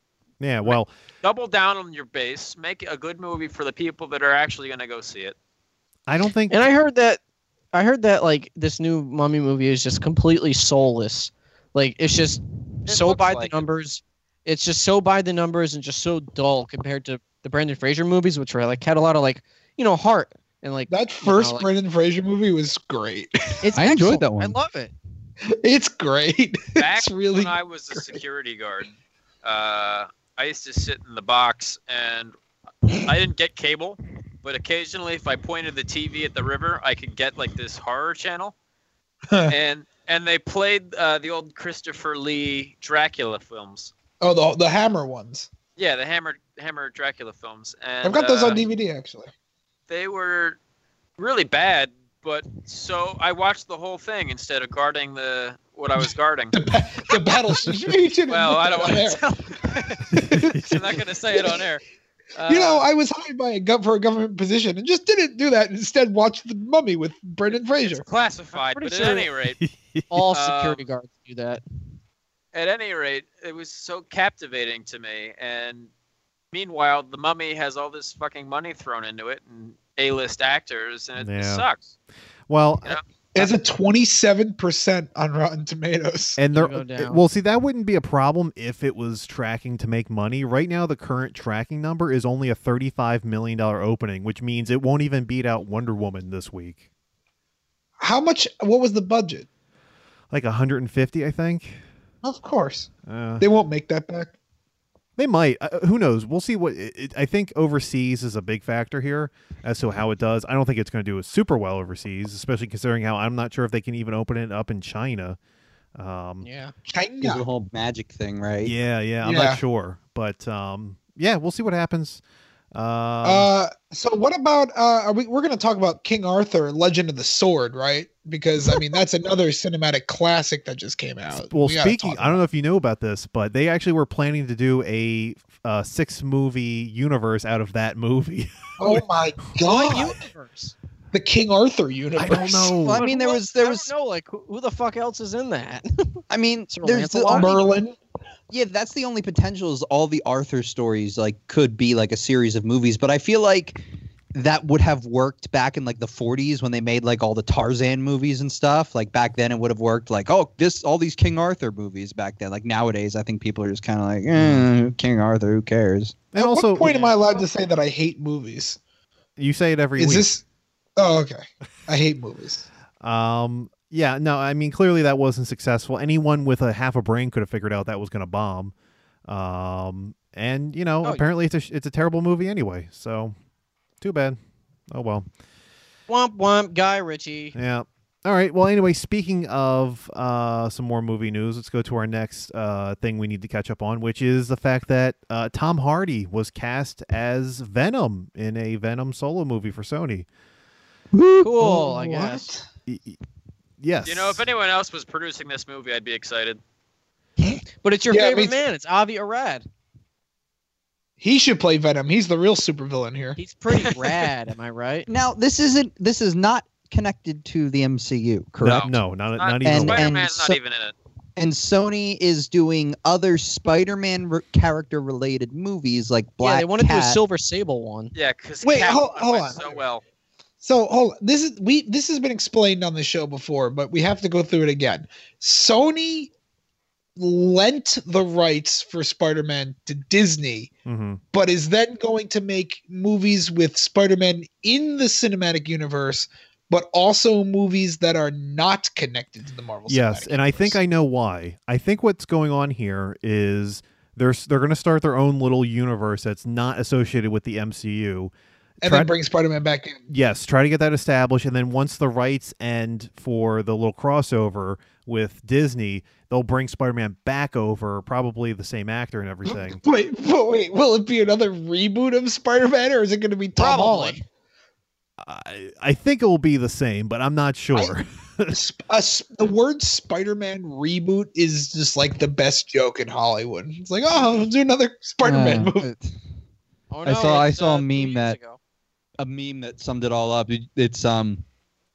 Yeah. Well, double down on your base. Make a good movie for the people that are actually going to go see it. I don't think. And I heard that I heard that like this new mummy movie is just completely soulless. Like it's just It so looks by like it. the numbers. It's just so by the numbers and just so dull compared to the Brandon Fraser movies, which were like had a lot of like you know heart and like That first like- Brendan Fraser movie was great. it's I enjoyed excellent. that one. I love it. it's great. Back it's really when I was a security guard, uh, I used to sit in the box, and I didn't get cable, but occasionally, if I pointed the TV at the river, I could get like this horror channel, and and they played uh, the old Christopher Lee Dracula films. oh the the Hammer ones. Yeah, the Hammer Hammer Dracula films. And I've got those uh, on DVD actually. they were really bad, but so I watched the whole thing instead of guarding the what I was guarding. The battle. you shouldn't well, I don't put want that to there. tell. I'm not going to say it on air. Uh, you know, I was hired by a gov- for a government position and just didn't do that. Instead, watched The Mummy with Brendan it's Fraser. classified, I'm but pretty at sure- any rate, All Um, security guards do that. at any rate, it was so captivating to me. And meanwhile, the Mummy has all this fucking money thrown into it and A-list actors, and it Yeah. sucks. well, Yeah. It has a twenty-seven percent on Rotten Tomatoes. And It'll there, go down. well, see, that wouldn't be a problem if it was tracking to make money. Right now, the current tracking number is only a thirty-five million dollar opening, which means it won't even beat out Wonder Woman this week. How much? What was the budget? Like hundred and fifty, I think. Of course, Uh, they won't make that back. They might. Uh, who knows? We'll see what. It, it- I think overseas is a big factor here as to how it does. I don't think it's going to do super well overseas, especially considering how I'm not sure if they can even open it up in China. Um, Yeah. There's a China. whole magic thing, right? yeah, yeah. I'm Yeah. not sure, but um, yeah, we'll see what happens. Um, Uh, so what about uh, are we? We're gonna talk about King Arthur, Legend of the Sword, right? Because I mean, that's another cinematic classic that just came out. well, We gotta speaking, talk I don't know if you know about this, but they actually were planning to do a uh, six movie universe out of that movie. about it. Oh my What god, universe? the King Arthur universe. I don't know. Well, I mean, there What- was there I was don't know, like who, who the fuck else is in that? I mean, Sir there's the Lancelot? only- Merlin. yeah, that's the only potential is all the Arthur stories like could be like a series of movies, but I feel like that would have worked back in like the 40s when they made like all the Tarzan movies and stuff. Like back then, it would have worked. Like oh, this all these King Arthur movies back then. Like nowadays, I think people are just kind of like eh, King Arthur, who cares? and At also, what point am I allowed to say that I hate movies? you say it every Is week. this? Oh, okay. I hate movies. Um, yeah, no, I mean, clearly that wasn't successful. Anyone with a half a brain could have figured out that was going to bomb. Um, and you know, Oh, yeah. apparently it's a, sh- it's a terrible movie anyway. So, too bad. Oh well. womp womp, Guy Ritchie. Yeah. All right. Well, anyway, speaking of uh, some more movie news, let's go to our next uh, thing we need to catch up on, which is the fact that uh, Tom Hardy was cast as Venom in a Venom solo movie for Sony. Cool, I guess. Y- y- Yes. You know, if anyone else was producing this movie, I'd be excited. But it's your Yeah, I favorite mean- man. It's Avi Arad. He should play Venom. He's the real supervillain here. He's pretty rad. Am I right? Now this isn't this is not connected to the MCU, correct? no, not not, Not- even. And- a little. Spider-Man's so- not even in it. and Sony is doing other Spider-Man re- character-related movies like Black yeah, they wanted to do a Cat. Silver Sable one. Yeah, because Wait, hold- hold on. so well. So hold on. this is we this has been explained on the show before, but we have to go through it again. Sony lent the rights for Spider-Man to Disney, Mhm. but is then going to make movies with Spider-Man in the cinematic universe, but also movies that are not connected to the Marvel. Yes, Cinematic and I think Universe. I know why. I think what's going on here is they're they're going to start their own little universe that's not associated with the MCU. and tried- then bring Spider-Man back in. Yes, try to get that established, and then once the rights end for the little crossover with Disney, they'll bring Spider-Man back over, probably the same actor and everything. Wait, but wait, will it be another reboot of Spider-Man, or is it going to be Tom Probably. Holland? I, I think it will be the same, but I'm not sure. Sp- a s- the word Spider-Man reboot is just like the best joke in Hollywood. It's like, oh, let's do another Spider-Man Uh, movie. Oh, I saw- I it's, saw a two meme years that- ago. a meme that summed it all up. It- It's um